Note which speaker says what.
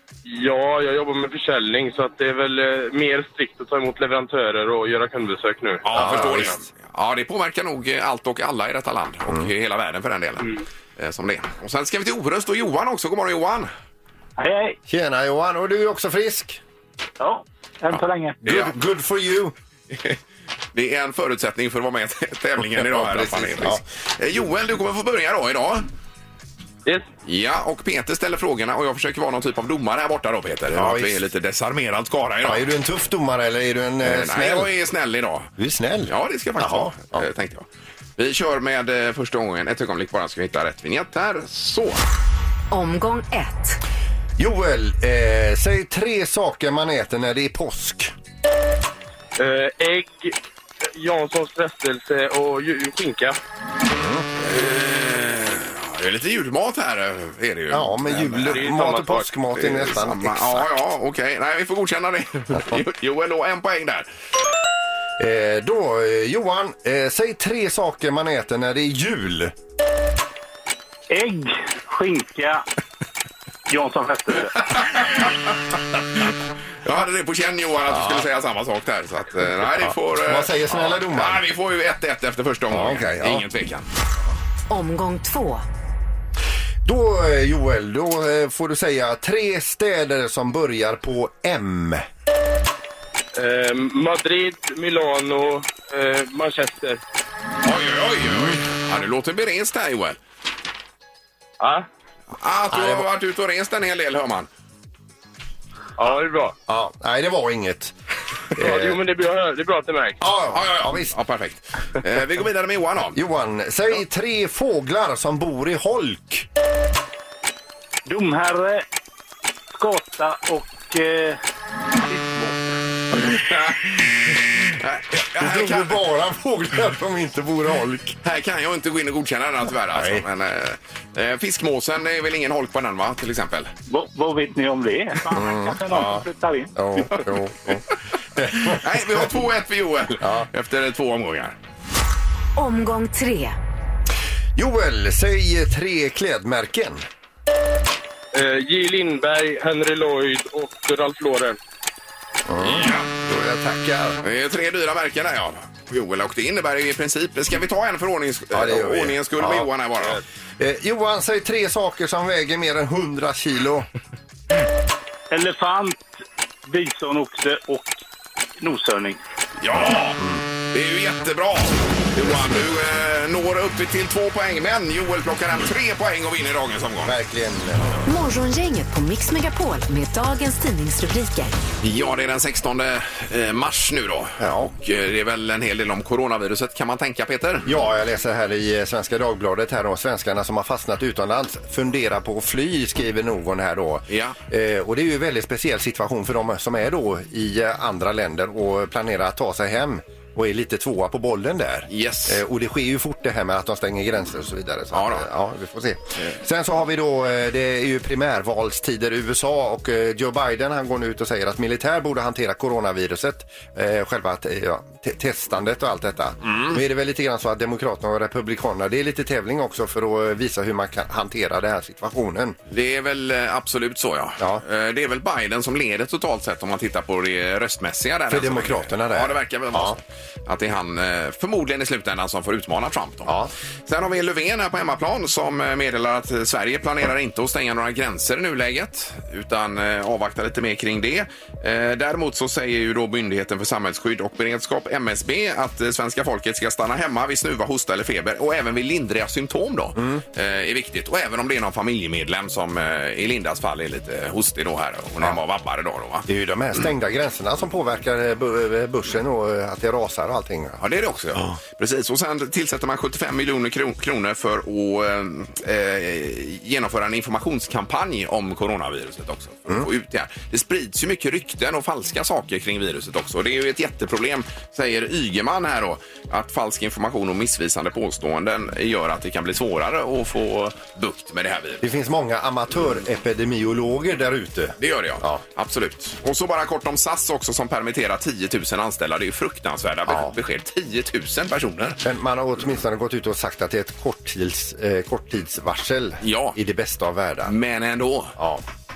Speaker 1: Ja, jag jobbar med försäljning så att det är väl eh, mer strikt att ta emot leverantörer och göra kundbesök nu.
Speaker 2: Ja, jag förstår
Speaker 1: visst.
Speaker 2: det. Ja, det påverkar nog eh, allt och alla i detta land
Speaker 3: Mm.
Speaker 2: och i hela världen för den delen. Eh, Som det är. Och sen ska vi till Orust och Johan också. God morgon Johan!
Speaker 4: Hej, hej.
Speaker 3: Tjena Johan, och du är också frisk?
Speaker 4: Ja, än så länge.
Speaker 3: Good,
Speaker 2: Ja.
Speaker 3: good for you!
Speaker 2: Det är en förutsättning för att vara med i tävlingen idag. här,
Speaker 3: Ja, precis.
Speaker 2: i alla fall, Elis. Eh, Joel, du kommer få börja då idag.
Speaker 1: Yes.
Speaker 2: Ja, och Peter ställer frågorna och jag försöker vara någon typ av domare här borta då Peter.
Speaker 3: Ja,
Speaker 2: Ja, vi
Speaker 3: visst.
Speaker 2: är lite desarmerad skara
Speaker 3: Ja,
Speaker 2: idag.
Speaker 3: är du en tuff domare eller är du en eh,
Speaker 2: Eh, Nej,
Speaker 3: snäll?
Speaker 2: jag är snäll idag.
Speaker 3: Du är snäll.
Speaker 2: Ja, det ska jag faktiskt
Speaker 3: Jaha,
Speaker 2: vara,
Speaker 3: ja.
Speaker 2: eh, tänkte jag. Vi kör med eh, första gången. Ett ögonblick bara ska vi hitta rätt vignett här. Så.
Speaker 5: Omgång ett.
Speaker 3: Joel, eh, säg tre saker man äter när det är påsk.
Speaker 1: Eh, ägg, Janssons frestelse och ju- skinka.
Speaker 2: Ja, Det är lite julmat här eh, är det ju.
Speaker 3: Ja, men
Speaker 1: det är ju
Speaker 3: julmat
Speaker 1: samma
Speaker 3: och
Speaker 1: sak.
Speaker 3: påskmat
Speaker 2: Det
Speaker 3: är
Speaker 2: är
Speaker 3: nästan
Speaker 2: samma.
Speaker 3: exakt.
Speaker 2: Ja, ja, okej. Nej, vi får godkänna det. Jo- Joel och en poäng där.
Speaker 3: Eh, då, eh, Johan, eh, säg tre saker man äter när det är jul.
Speaker 4: Ägg, skinka, Jansson frestelse.
Speaker 2: Jag hade det på känn Johan att du skulle säga samma sak där. Så att, eh, nej, det får, eh,
Speaker 3: Vad säger snälla domaren?
Speaker 2: Nej, vi får ju 1-1 efter första omgången.
Speaker 3: Ja, okej, ja.
Speaker 2: Ingen tvekan.
Speaker 5: Omgång två.
Speaker 3: Då, eh, Joel, då eh, får du säga tre städer som börjar på M.
Speaker 1: Eh, Madrid, Milano, eh, Manchester.
Speaker 2: Oj, oj, oj. oj. Ja, du låter berest här Joel.
Speaker 1: Ja,
Speaker 2: Att du har varit ute och rest en hel del hör man.
Speaker 1: ja det är bra.
Speaker 3: Ja, nej, det var inget.
Speaker 1: Ja, jo, men det är bra, det är bra att det märks.
Speaker 3: Ja, ja, ja, visst.
Speaker 2: Ja, perfekt. Eh, vi går vidare med Johan då.
Speaker 3: Johan, säg tre fåglar som bor i holk.
Speaker 4: Domherre, skata och... Eh,
Speaker 2: Här, här,
Speaker 3: Det bor
Speaker 2: kan,
Speaker 3: bara fåglar som inte bor i holk.
Speaker 2: här kan jag inte gå in och godkänna den tyvärr. Alltså. Men, eh, eh, fiskmåsen är väl ingen holk på den va, till exempel?
Speaker 4: vad, vad vet ni om det? Fan, kanske någon som flyttar in.
Speaker 3: Ja, jo, jo.
Speaker 2: Nej, vi har 2-1 för Joel efter två omgångar.
Speaker 5: Omgång tre.
Speaker 3: Joel, säg tre klädmärken.
Speaker 1: Eh, J. Lindberg, Henry Lloyd och Ralph Lauren.
Speaker 3: Då jag tackar.
Speaker 2: Det är tre dyra märken där ja. Joel och det innebär ju i princip... Ska vi ta en för ordnings,
Speaker 3: Ja, det gör vi.
Speaker 2: ordningens skull med
Speaker 3: Ja.
Speaker 2: Johan här bara?
Speaker 3: Eh, Johan, säg tre saker som väger mer än 100 kilo.
Speaker 4: Elefant, bisonoxe och noshörning.
Speaker 2: Ja! Det är ju jättebra! Johan, du eh, når upp till två poäng, men Joel plockar hem tre poäng och vinner dagens omgång.
Speaker 3: Verkligen.
Speaker 5: Morgongänget på Mix Megapol med dagens tidningsrubriker.
Speaker 2: Ja, det är den 16 eh, mars nu då.
Speaker 3: Ja.
Speaker 2: Och eh, det är väl en hel del om coronaviruset kan man tänka, Peter?
Speaker 3: Ja, jag läser här i eh, Svenska Dagbladet här då. Svenskarna som har fastnat utomlands funderar på att fly, skriver någon här då.
Speaker 2: Ja.
Speaker 3: Eh, och det är ju en väldigt speciell situation för de som är då i eh, andra länder och planerar att ta sig hem och är lite tvåa på bollen där.
Speaker 2: Yes.
Speaker 3: Eh, och det sker ju fort det här med att de stänger gränser och så vidare. Så
Speaker 2: Ja
Speaker 3: att,
Speaker 2: då.
Speaker 3: eh, ja, vi får se. Sen så har vi då, eh, det är ju primärvalstider i USA och eh, Joe Biden han går nu ut och säger att militär borde hantera coronaviruset, eh, själva att, eh, ja, te- testandet och allt detta.
Speaker 2: Mm.
Speaker 3: Nu är det väl lite grann så att Demokraterna och Republikanerna, det är lite tävling också för att eh, visa hur man kan hantera den här situationen.
Speaker 2: Det är väl eh, absolut så, ja.
Speaker 3: Ja.
Speaker 2: Eh, Det är väl Biden som leder totalt sett om man tittar på det röstmässiga. Där
Speaker 3: För Demokraterna där.
Speaker 2: Ja, det verkar väl vara
Speaker 3: Ja.
Speaker 2: så. Att det är han eh, förmodligen i slutändan som får utmana Trump. Då.
Speaker 3: Ja.
Speaker 2: Sen har vi Löfven här på hemmaplan som eh, meddelar att eh, Sverige planerar inte att stänga några gränser i nuläget utan eh, avvaktar lite mer kring det. Eh, Däremot så säger ju då Myndigheten för samhällsskydd och beredskap, MSB, att eh, svenska folket ska stanna hemma vid snuva, hosta eller feber och även vid lindriga symptom då. eh, Är viktigt. Och även om det är någon familjemedlem som eh, i Lindas fall är lite hostig då här. Hon är hemma och vabbar idag då va?
Speaker 3: Det är ju de här stängda gränserna som påverkar eh, bu- eh, börsen och eh, att det rasar och allting.
Speaker 2: Ja, det är det också. Ja. Precis. Och sen tillsätter man 75 miljoner kro- kronor för att eh, eh, genomföra en informationskampanj om coronaviruset också. För
Speaker 3: Mm.
Speaker 2: att få ut det, här. det sprids ju mycket rykten och falska saker kring viruset också. Och Det är ju ett jätteproblem, säger Ygeman här då, att falsk information och missvisande påståenden gör att det kan bli svårare att få bukt med det här viruset.
Speaker 3: Det finns många amatörepidemiologer där ute.
Speaker 2: Det gör det, ja.
Speaker 3: Ja.
Speaker 2: Absolut. Och så bara kort om SAS också som permitterar 10 000 anställda. Det är ju fruktansvärda be-
Speaker 3: Ja.
Speaker 2: besked. 10 000 personer.
Speaker 3: Men man har åtminstone gått ut och sagt att det är ett korttids, eh, korttidsvarsel
Speaker 2: Ja.
Speaker 3: i det bästa av världar.
Speaker 2: Men ändå.
Speaker 3: Ja.